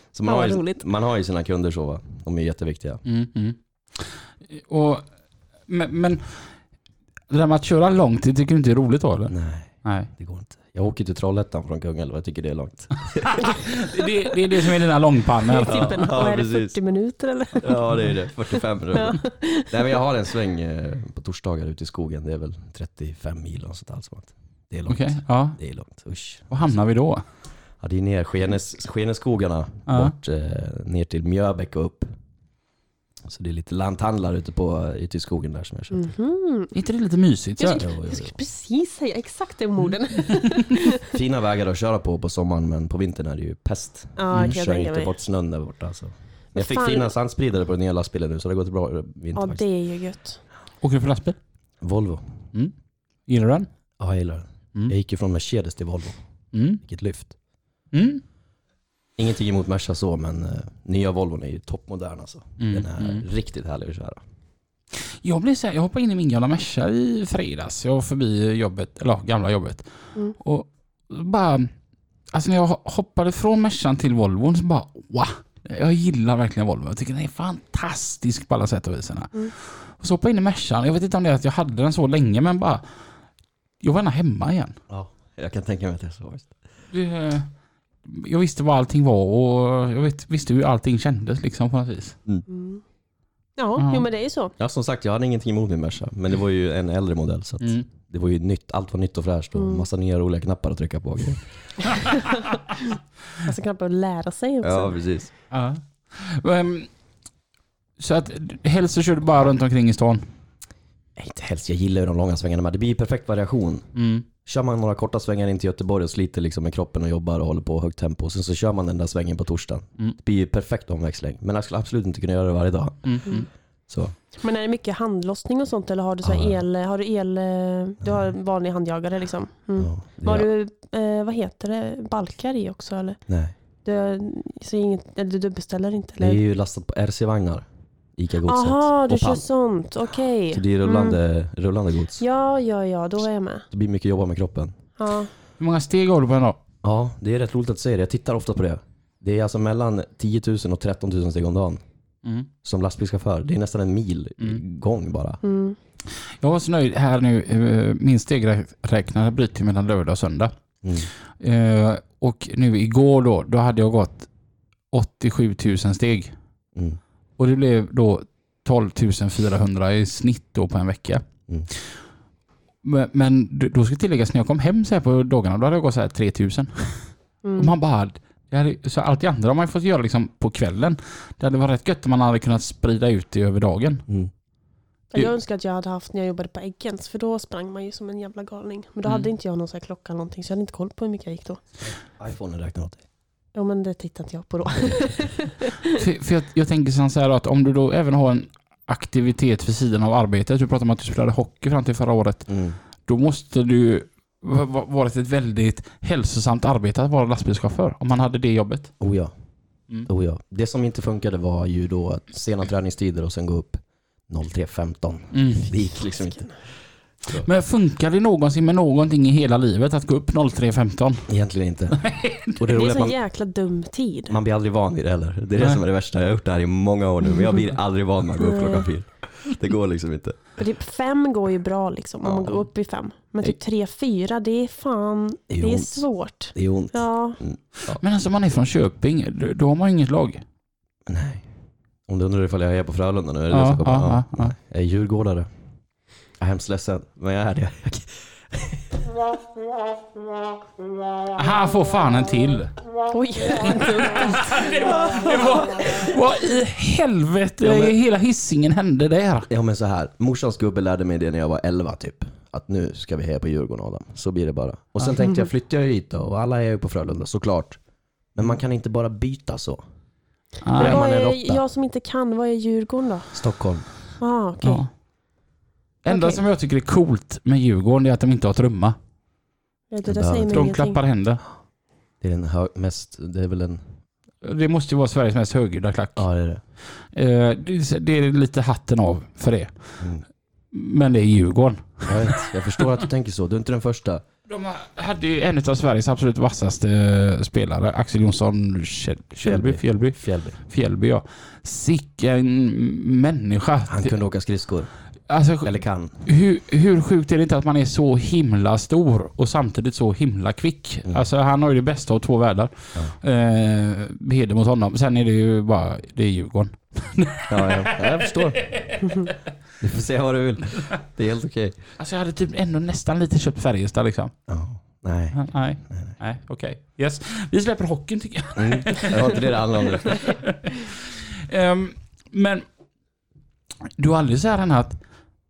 Så man, Ja, har vad ju, roligt. man har ju sina kunder så va. De är jätteviktiga. Mm, mm. Och, men, men det där med att köra långt, det tycker du inte är roligt då eller? Nej, Nej. det går inte. Jag åker till Trollhättan från Kungälv och jag tycker det är långt. Det, det är det som är dina långpannor. Typ en, Ja, vad är det, precis. 40 minuter eller? Ja det är det. 45 minuter. Nej men jag har en sväng eh, på torsdagar ute i skogen. Det är väl 35 mil och sånt där. alltså. Det är långt. Okej, ja. Det är långt. Usch. Var hamnar vi då? Ja, det är ner Skenes, Skeneskogarna Ja. bort eh, ner till Mjöbäck och upp. Så det är lite lanthandlar ute, på, ute i skogen där som jag köper. Mhm. Är inte det lite mysigt? Så? Jag här? tycker- Jo, jo, Jag jo. skulle precis säga exakt de orden. Fina vägar att köra på på sommaren men på vintern är det ju pest. Ja, kan jag Kör tänka inte mig. bort snön där borta. Så. Jag fick fan- fina sandspridare på den nya lastbilen nu så det har gått bra i vinter Ja, det faktiskt. är ju gött. Åker du för lastbil? Volvo. Gillar du den? Ja, jag gillar den. Jag Mm. gick ju från Mercedes till Volvo. Mm. Vilket lyft. Mm. Ingenting emot Merca så men eh, nya Volvon är ju toppmodern alltså. Mm. Den är Mm. riktigt härlig att köra. Jag blev så här, jag hoppade in i min gamla Merca i fredags. Jag var förbi jobbet, eller ja, gamla jobbet. Mm. Och bara, alltså när jag hoppade från Mercan till Volvon så bara, wow. Jag gillar verkligen Volvo. Jag tycker den är fantastisk på alla sätt och vis. den här. Mm. Och så hoppade jag in i Mercan. Jag vet inte om det är att jag hade den så länge men bara, jag var gärna hemma igen. Ja, jag kan tänka mig att det är så. Visst. Det, jag visste vad allting var och jag vet, visste hur allting kändes liksom på något vis. Mm. Ja, Ja. jo men det är ju så. Ja, som sagt, jag hade ingenting emot min Merca, men det var ju en äldre modell så att Mm. det var ju nytt. Allt var nytt och fräscht och Mm. massa nya roliga knappar att trycka på. Alltså knappt att lära sig alltså. också. precis. Ja. Men, så att helst så kör du bara runt omkring i stan. Inte helst, jag gillar ju de långa svängarna med. Det blir ju perfekt variation. Mm. Kör man några korta svängar in till Göteborg och sliter liksom med kroppen och jobbar och håller på i högt tempo. Sen så kör man den där svängen på torsdagen. Mm. Det blir ju perfekt omväxling. Men jag skulle absolut inte kunna göra det varje dag. Mm. Mm. Så. Men är det mycket handlossning och sånt eller har du så här Ja. Mm. el, har du el, eh, du har en vanlig handjagare liksom? Mm. Ja, det Har gör- du, eh, vad heter det, balkar i också eller? Nej. Du, så inget, eller du dubbelställer inte? Det är Eller? ju lastat på RC-vagnar. Ica-godset. Aha, du och kör pall. sånt, okej. Så det är rullande, rullande gods. Ja, ja, ja, då är jag med. Det blir mycket jobba med kroppen. Ja. Hur många steg har du på en dag? Ja, det är rätt roligt att säga det. Jag tittar ofta på det. Det är alltså mellan 10 000 och 13 000 steg om dagen som lastbilschaufför. Det är nästan en mil Mm. gång bara. Mm. Jag var så nöjd här nu. eh, Min stegräknare bryter mellan lördag och söndag. Mm. Eh, Och nu igår då, då hade jag gått 87 000 steg. Mm. Och det blev då 12 400 i snitt då på en vecka. Mm. Men, men då ska tilläggas, när jag kom hem så här på dagarna, då hade jag gått så här 3 000. Och Mm. man bara, det hade, så allt det andra har man ju fått göra liksom på kvällen. Det hade varit rätt gött om man hade kunnat sprida ut det över dagen. Mm. Jag önskar att jag hade haft när jag jobbade på Eggens, för då sprang man ju som en jävla galning. Men då Mm. hade inte jag någon sån här klocka eller någonting, så jag hade inte koll på hur mycket jag gick då. Iphone räknar åt dig. Ja, men det tittade inte jag på då. För, för jag, jag tänker sen så här att om du då även har en aktivitet vid sidan av arbetet, du pratade om att du spelade hockey fram till förra året, Mm. då måste du ha ha varit ett väldigt hälsosamt arbete att vara lastbilschaufför, om man hade det jobbet. Oh ja. Mm. Oh ja. Det som inte funkade var ju då att sena träningstider och sen gå upp 03.15. Det gick liksom inte. Men funkar det någonsin med någonting i hela livet att gå upp 03.15? Egentligen inte. Och det Det är roliga är att så man, jäkla dum tid. man blir aldrig van vid det heller. Det är det Nej. som är det värsta. Jag har gjort det här i många år nu men jag blir aldrig van med att gå upp klockan fyra. Det går liksom inte. För Typ fem går ju bra liksom, om man Ja. går upp i fem. Men typ tre, fyra, det är fan, Det är det är ont. svårt. Det är ont. Ja, Men alltså om man är från Köping, då- då har man ju inget lag. Nej. Om du undrar ifall jag är på Frölunda nu, är det Ja, det som kommer? ja, ja, Nej. Jag är djurgårdare. Jag är hemskt ledsen, men jag är det. Han får fan en till. oj. Vad i helvete Ja, men- i hela hissingen hände där? Ja men så här, morsans gubbe lärde mig det när jag var 11 typ. Att nu ska vi heja på Djurgården Adam. Så blir det bara. Och sen tänkte jag, flyttar jag hit då? Och alla är ju på Frölunda såklart. Men man kan inte bara byta så. Nej, man Vad är är, råtta. jag som inte kan, vad är Djurgården då? Stockholm. Ah, okej. Ja. Enda Okej. som jag tycker är coolt med Djurgården är att de inte har trumma. Det där säger mig De ingenting. klappar händer. Det är den hö- mest, det är väl en, Det måste ju vara Sveriges mest högljudda klack. ja det är det. Eh, det- Det är lite hatten av för det. Mm. Men det är Djurgården. Jag vet, jag förstår att du tänker så. Du är inte den första. De hade ju en av Sveriges absolut vassaste eh, spelare, Axel Jonsson Fjäll- Fjällby. Fjällby, Fjällby. Fjällby ja. Sicken människa. Han kunde åka skridskor. Alltså, Eller kan. hur, hur sjukt är det inte att man är så himla stor och samtidigt så himla kvick? Mm. Alltså han har ju det bästa av två världar. Eh, heder mot honom. Sen är det ju bara, det är Djurgården. Ja, ja. jag förstår. Du får säga vad du vill. Det är helt okej. Alltså jag hade typ ändå nästan lite köpt Färjestad liksom. Ja, nej. Nej, nej, nej okej. Yes. Vi släpper hockeyn tycker jag. Mm. Det var inte det det handlade om. nu. Ehm, men du har aldrig så här Hanna, att